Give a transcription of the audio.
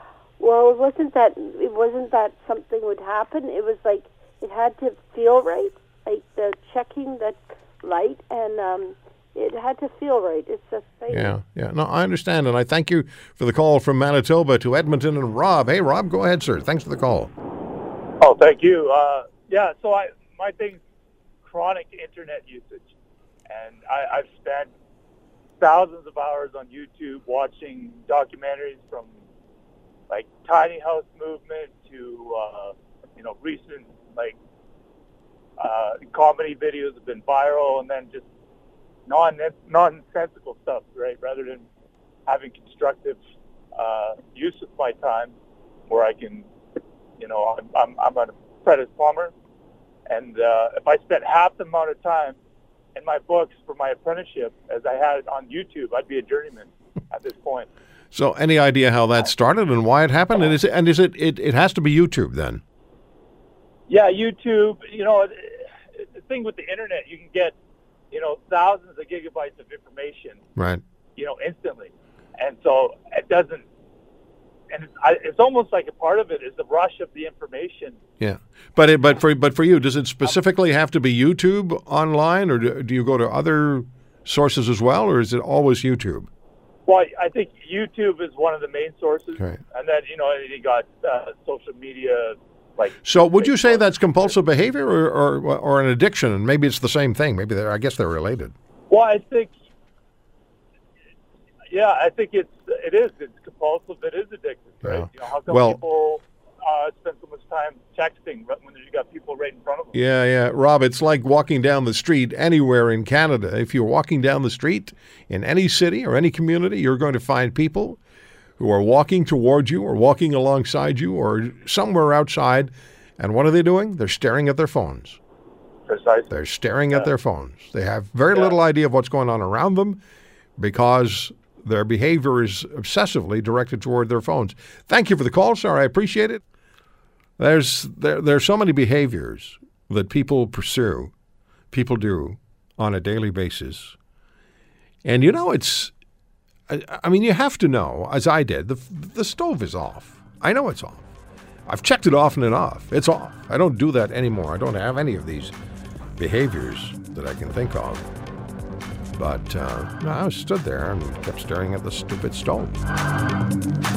Well, it wasn't that it wasn't that something would happen. It was like it had to feel right, like the checking that light, and um, it had to feel right. It's a thing. Yeah, yeah. No, I understand, and I thank you for the call from Manitoba to Edmonton and Rob. Hey, Rob, go ahead, sir. Thanks for the call. Oh, thank you. Uh, yeah, so I my thing's chronic internet usage, and I, I've spent thousands of hours on YouTube watching documentaries from like tiny house movement to uh, you know recent like uh, comedy videos have been viral, and then just non nonsensical stuff, right? Rather than having constructive uh, use of my time, where I can, you know, I'm I'm, I'm an apprentice plumber, and uh, if I spent half the amount of time in my books for my apprenticeship as I had on YouTube, I'd be a journeyman at this point. So, any idea how that started and why it happened? And is it, and is it, it it has to be YouTube then? Yeah, YouTube. You know, the thing with the internet, you can get, you know, thousands of gigabytes of information, Right. you know, instantly, and so it doesn't. And it's, I, it's almost like a part of it is the rush of the information. Yeah, but it, but for but for you, does it specifically have to be YouTube online, or do, do you go to other sources as well, or is it always YouTube? Well, I- think YouTube is one of the main sources, Okay. and then you know you got uh, social media like. So, would you say that's compulsive behavior or, or or an addiction? And maybe it's the same thing. Maybe they're, I guess they're related. Well, I think, yeah, I think it's it is it's compulsive. It is addictive, right? Yeah. You know, how come Well- people uh, spend so much time texting when you got people right in front of them? Yeah, yeah, Rob. It's like walking down the street anywhere in Canada. If you're walking down the street in any city or any community, you're going to find people who are walking towards you or walking alongside you or somewhere outside. And what are they doing? They're staring at their phones. Precisely. They're staring at their phones. They have very little idea of what's going on around them because their behavior is obsessively directed toward their phones. Thank you for the call, sir. I appreciate it. There's there there's so many behaviors that people pursue, people do on a daily basis. And you know it's I, I mean you have to know as I did the the stove is off. I know it's off. I've checked it often enough. It's off. I don't do that anymore. I don't have any of these behaviors that I can think of. But uh, I stood there and kept staring at the stupid stone.